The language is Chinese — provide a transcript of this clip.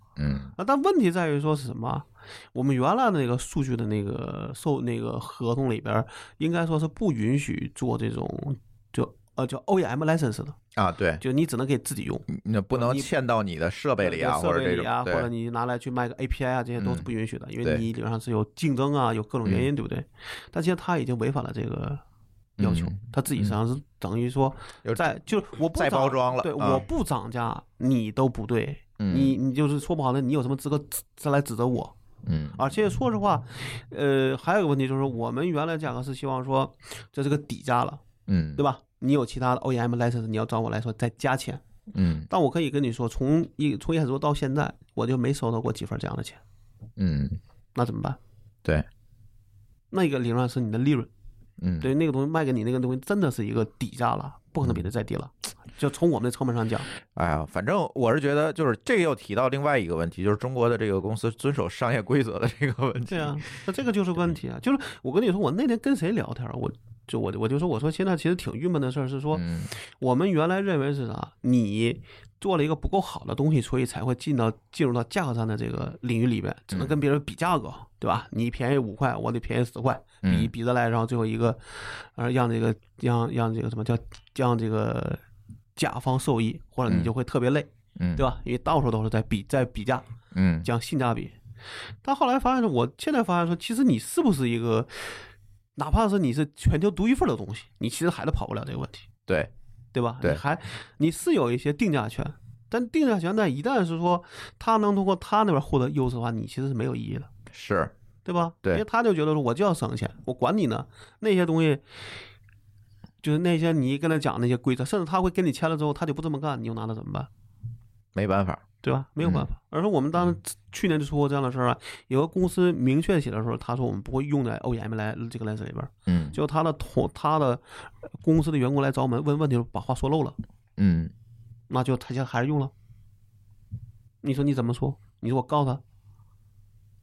嗯啊。但问题在于说是什么？我们原来那个数据的那个售那个合同里边儿，应该说是不允许做这种就呃叫 OEM license 的，啊，对，就你只能给自己用。那不能嵌到你的设嗯备里啊，设或者备这里种啊，或对嗯者你拿来去卖个 API 啊，这些都是不允许的，因为对嗯你理论上是有竞争啊，有各种原因，对不对？但现在他已经违反了这个要求嗯，他自己实际上是等于说有在就是我不再涨包装了对，啊我不涨价你都不对，嗯你你就是说不好的，你有什么资格指再来指责我？嗯而且啊说实话，呃，还有一个问题就是，我们原来价格是希望说这是个底价了，嗯对吧？你有其他的 OEM license，你要找我来说再加钱。嗯但我可以跟你说，从一从一开始做到现在，我就没收到过几份这样的钱，嗯那怎么办？对啊那个理论上是你的利润，嗯，对，那个东西卖给你，那个东西真的是一个底价了，不可能比它再低了。就从我们的成本上讲，哎呀，反正我是觉得，就是这个又提到另外一个问题，就是中国的这个公司遵守商业规则的这个问题。嗯对啊，那这个就是问题啊。就是我跟你说，我那天跟谁聊天儿，我就我我就说，我说现在其实挺郁闷的事儿是说，嗯，我们原来认为是啥，你做了一个不够好的东西，所以才会进到进入到价格战的这个领域里边，只嗯能跟别人比价格，对吧？你便宜五块，我得便宜十块，比嗯比得来，然后最后一个，呃，让这个让让这个什么叫让这个甲方受益，或者你就会特别累，嗯，对吧？因为到处都是在比在比价，嗯，讲性价比。但后来发现，我现在发现说，其实你是不是一个，哪怕是你是全球独一份的东西，你其实还是跑不了这个问题，对，对吧？对你还你是有一些定价权，但定价权呢，一旦是说他能通过他那边获得优势的话，你其实是没有意义的，是，对吧？对因为他就觉得说我就要省钱，我管你呢，那些东西。就是那些你跟他讲那些规则，甚至他会跟你签了之后，他就不这么干，你又拿他怎么办？没办法。对吧？没有办法。嗯而且我们当时去年就出过这样的事儿啊，有个公司明确写的时候，他说我们不会用在 OEM 来这个 lens 里边儿。嗯结果他的同他的呃公司的员工来找我们问问题，把话说漏了，嗯那就他现在还是用了。你说你怎么说？你说我告他？